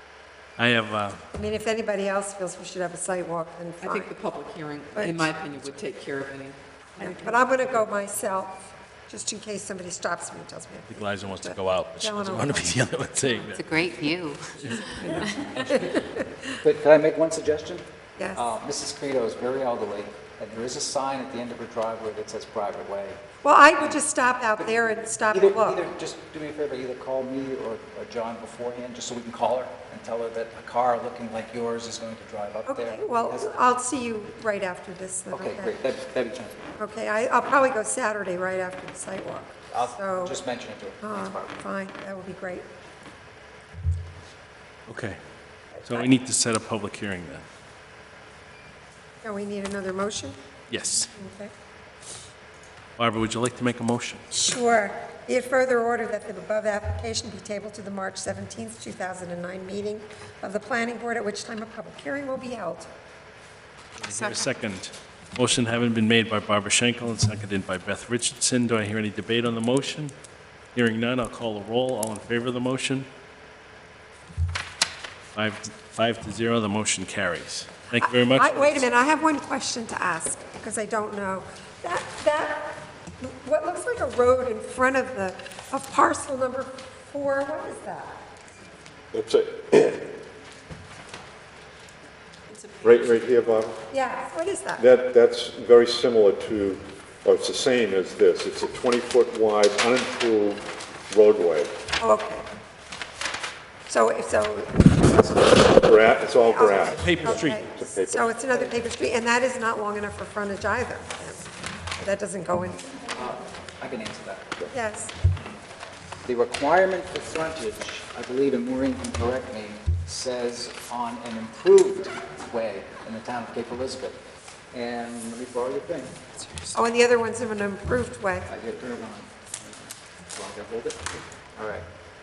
I have, uh, I mean, if anybody else feels we should have a site walk, then I think the fine. public hearing, in my opinion, would take care of any, Yeah, But I'm going to go myself, just in case somebody stops me and tells me. I think Liza wants to go out, but she Delano. doesn't want to be the other one saying It's that. a great view. Could could I make one suggestion? Yes. Uh, Mrs. Credo is very elderly, and there is a sign at the end of her driveway that says private way. Well, I would just stop out there and stop Either, and look. either, just do me a favor, either call me or, or John beforehand, just so we can call her and tell her that a car looking like yours is going to drive up there. Okay, well, I'll see you right after this then, Okay, great, that'd, that'd be fine. Okay, I, I'll probably go Saturday right after the site walk. I'll So, just mention it to her. That's uh, fine. fine, that would be great. Okay. So we need to set a public hearing then. Now, we need another motion? Yes. Okay. Barbara, would you like to make a motion? Sure. Be it further ordered that the above application be tabled to the March 17th, 2009 meeting of the planning board, at which time a public hearing will be held. Is there a second? Motion having been made by Barbara Schenkel and seconded by Beth Richardson. Do I hear any debate on the motion? Hearing none, I'll call the roll. All in favor of the motion? Five, five to zero, the motion carries. Thank you very much. I- Wait a minute, I have one question to ask, because I don't know. That, that, what looks like a road in front of the, of parcel number four, what is that? That's it. Right, right here, Bob. Yeah, what is that? That, that's very similar to, or it's the same as this. It's a 20-foot wide unimproved roadway. Oh, okay. So, if- so. Gra- It's all grass. Paper street. okay. It's a paper- So it's another paper street, and that is not long enough for frontage either. That doesn't go in, I can answer that. yes. The requirement for frontage, I believe, and Maureen can correct me, says on an improved way in the town of Cape Elizabeth. And let me borrow your pen. Oh, and the other one's in an improved way. I did turn it on. Do I gotta hold it? All right.